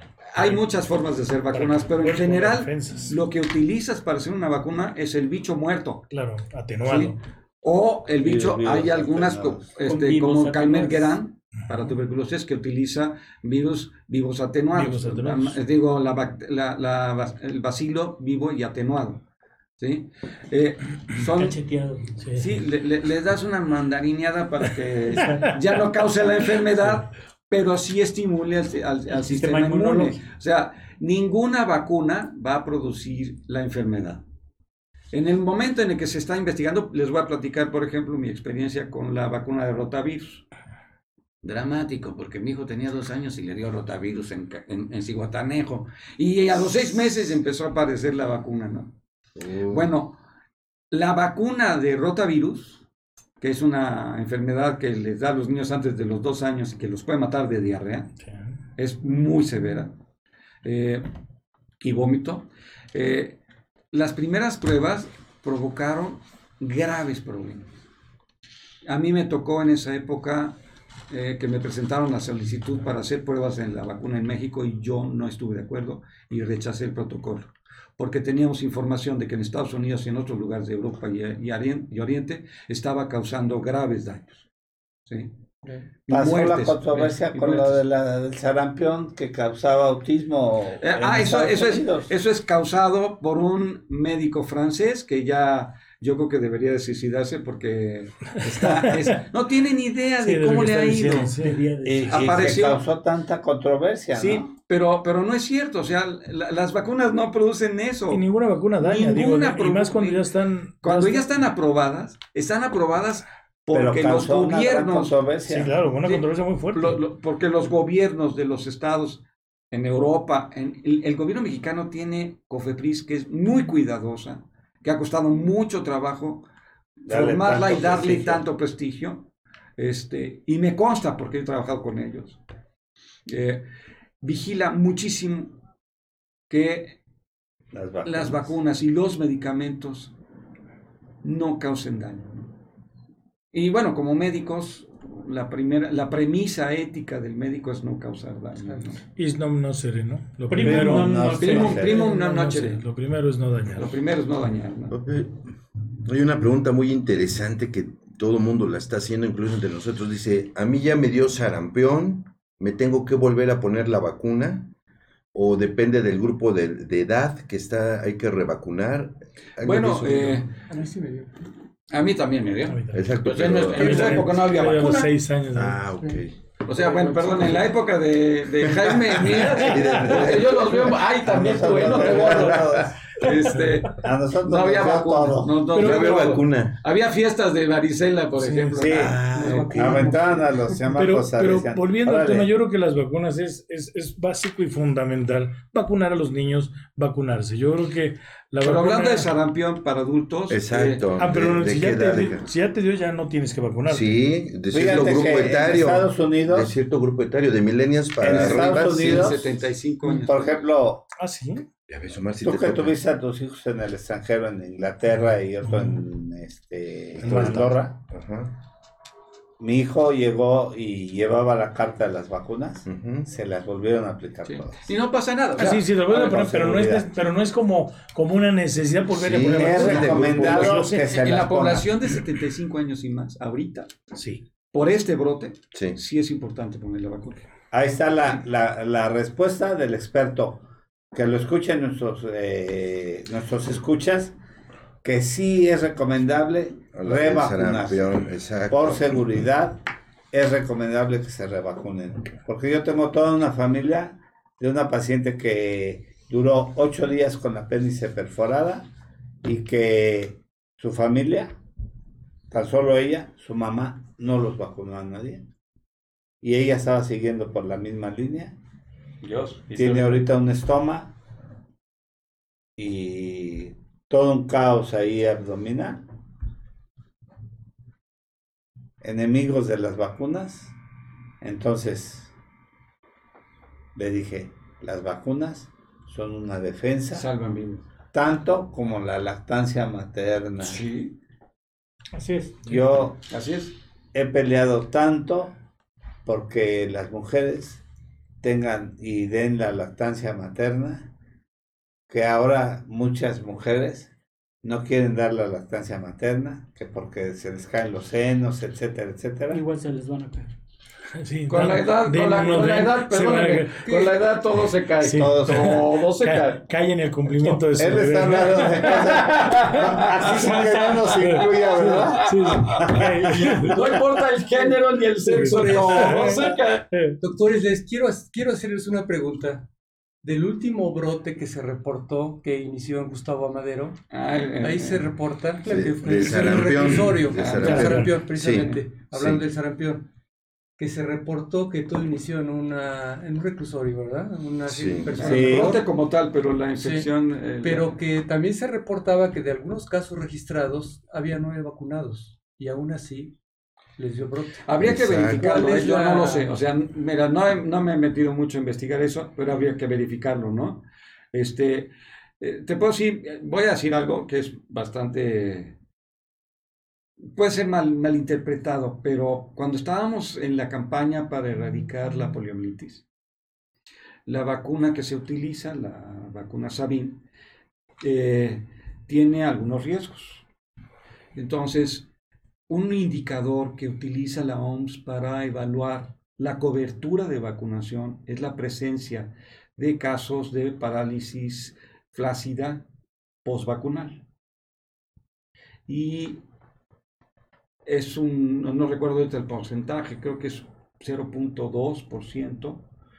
hay muchas formas de hacer vacunas, pero en general lo que utilizas para hacer una vacuna es el bicho muerto. Claro, atenuado. ¿sí? O el bicho, virus hay algunas este, como atenuados. Calmer-Guerin para tuberculosis que utiliza virus vivos atenuados. Vivos atenuados. La- digo, la la- la- el bacilo vivo y atenuado. ¿sí? Eh, son, Cacheteado. Sí. sí, le- le- les das una mandarineada para que ya no cause la enfermedad, pero sí estimule al, al- al sistema Sistema inmune. inmunológico. O sea, ninguna vacuna va a producir la enfermedad. En el momento en el que se está investigando, les voy a platicar, por ejemplo, mi experiencia con la vacuna de rotavirus. Dramático, porque mi hijo tenía dos años y le dio rotavirus en, en, en Cihuatanejo. Y a los seis meses empezó a aparecer la vacuna, ¿no? Bueno, la vacuna de rotavirus, que es una enfermedad que les da a los niños antes de los dos años y que los puede matar de diarrea, Sí. es muy severa, eh, y vómito. Eh, las primeras pruebas provocaron graves problemas. A mí me tocó en esa época eh, que me presentaron la solicitud para hacer pruebas en la vacuna en México y yo no estuve de acuerdo y rechacé el protocolo, porque teníamos información de que en Estados Unidos y en otros lugares de Europa y, y Orien- y Oriente estaba causando graves daños. ¿sí? Pasó la controversia con lo muertes. de la, del sarampión que causaba autismo. Eh, ah, eso, eso, es, eso es causado por un médico francés que ya yo creo que debería de suicidarse porque está, es- no tiene ni idea Sí, de cómo le ha ido. diciendo, sí. Apareció- causó tanta controversia, Sí, ¿no? Pero, pero no es cierto, o sea, la- las vacunas no producen eso. Y ninguna vacuna daña, digo, Ninguna y más cuando ya están... Cuando ya están aprobadas, están aprobadas porque los gobiernos, controversia. Sí, claro, una Sí. controversia muy fuerte. lo- lo- porque los gobiernos de los estados en Europa, en- el, el gobierno mexicano tiene COFEPRIS que es muy cuidadosa, que ha costado mucho trabajo Darle formarla y darle prestigio. tanto prestigio. Este, y me consta porque he trabajado con ellos. Eh, vigila muchísimo que Las vacunas. las vacunas y los medicamentos no causen daño. ¿no? Y bueno, como médicos, la primera, la premisa ética del médico es no causar daño. ¿no? Is non nocere, ¿no? Lo Primum primero, no. Primum, no nocere. nocere. Lo primero es no dañar. Lo primero es no dañar. ¿no? Hay una pregunta muy interesante que todo el mundo la está haciendo, incluso entre nosotros. Dice, a mí ya me dio sarampión, ¿me tengo que volver a poner la vacuna? ¿O depende del grupo de, de edad que está, hay que revacunar? ¿Algo Bueno, eh, A mí sí me dio. a mí también me dio. A. Exacto, Pues en pero- nuestra- en esa época no había a vacuna. seis años. ¿no? Ah, ok. O sea, bueno, perdón, en la época de, de Jaime Mías, porque yo los veo, ay, también tú, ¿eh? no te borro. Este, A nosotros no había vacuna. todo. no- no- Pero no había había vacuna. Había fiestas de varicela, por Sí, ejemplo. Sí, Ah, ok. aventaban a los Pero, chamacos pero decían, volviendo al tema, yo creo que las vacunas es, es, es básico y fundamental. Vacunar a los niños, vacunarse. Yo creo que la Pero vacuna... hablando de sarampión para adultos, Exacto. Ah, pero ¿De- de si, ya te, edad? dio- si ya te dio, ya no tienes que vacunar. Sí, de cierto Fíjate grupo en etario. Estados Unidos- De cierto grupo etario, de millennials para En arriba. Estados sí, Unidos, 75 años. Por ejemplo, Ah, sí. Ya ves, Omar, si tú te que tuviste a tus hijos en el extranjero, en Inglaterra y otro en, este, en. Andorra, Ajá. mi hijo llegó y llevaba la carta de las vacunas, ujú. se las volvieron a aplicar Sí. todas. Y no pasa nada. o Ah, sí, sí, lo voy a poner, pero no, es, pero no es como, como una necesidad por ver Sí, a poner Es recomendado que yo se en la población de 75 años y más, ahorita, Sí. por este brote, Sí. sí es importante poner la vacuna. Ahí está la, la, la respuesta del experto. Que lo escuchen nuestros, eh, nuestros escuchas, que sí es recomendable revacunarse. Por seguridad, es recomendable que se revacunen. Porque yo tengo toda una familia de una paciente que duró ocho días con la apéndice perforada y que su familia, tan solo ella, su mamá, no los vacunó a nadie. Y ella estaba siguiendo por la misma línea. Dios. Tiene ahorita un estoma y todo un caos ahí abdominal. Enemigos de las vacunas. Entonces, le dije, las vacunas son una defensa, Salvan vidas. tanto como la lactancia materna. Sí, Así es. Yo así es. he peleado tanto porque las mujeres tengan y den la lactancia materna, que ahora muchas mujeres no quieren dar la lactancia materna, que porque se les caen los senos, etcétera, etcétera. Igual se les van a caer. Sí, Con la edad, con la, con la edad, se perdóname, con la edad todo se cae. Sí. Todo, todo se cae. Ca- cae en el cumplimiento de su Él está deber. hablando de cosas así sin que no nos incluya, ¿verdad? Sí, sí. No importa el género ni el sexo, todo se cae. Eh, Doctores, les quiero, quiero hacerles una pregunta. Del último brote que se reportó, que inició en Gustavo Amadero, Ay, eh, ahí se reporta Sí, que fue el reclusorio, del sarampión. sarampión, precisamente, Sí, hablando sí. del sarampión, que se reportó que todo inició en, una, en un reclusorio, ¿verdad? Una Sí. persona Sí. brote como tal, pero la infección. eh, pero que también se reportaba que de algunos casos registrados había nueve vacunados y aún así les dio brote. Habría que verificarlo, ¿Cuál ¿eh? yo la- no lo sé. O sea, mira, no, he- no me he metido mucho a investigar eso, pero habría que verificarlo, ¿no? Este, eh, te puedo decir, voy a decir algo que es bastante, puede ser mal, malinterpretado, pero cuando estábamos en la campaña para erradicar la poliomielitis, la vacuna que se utiliza, la vacuna Sabin, eh, tiene algunos riesgos. Entonces, un indicador que utiliza la OMS para evaluar la cobertura de vacunación es la presencia de casos de parálisis flácida postvacunal. Y es un, no, recuerdo el porcentaje, creo que es 0.2%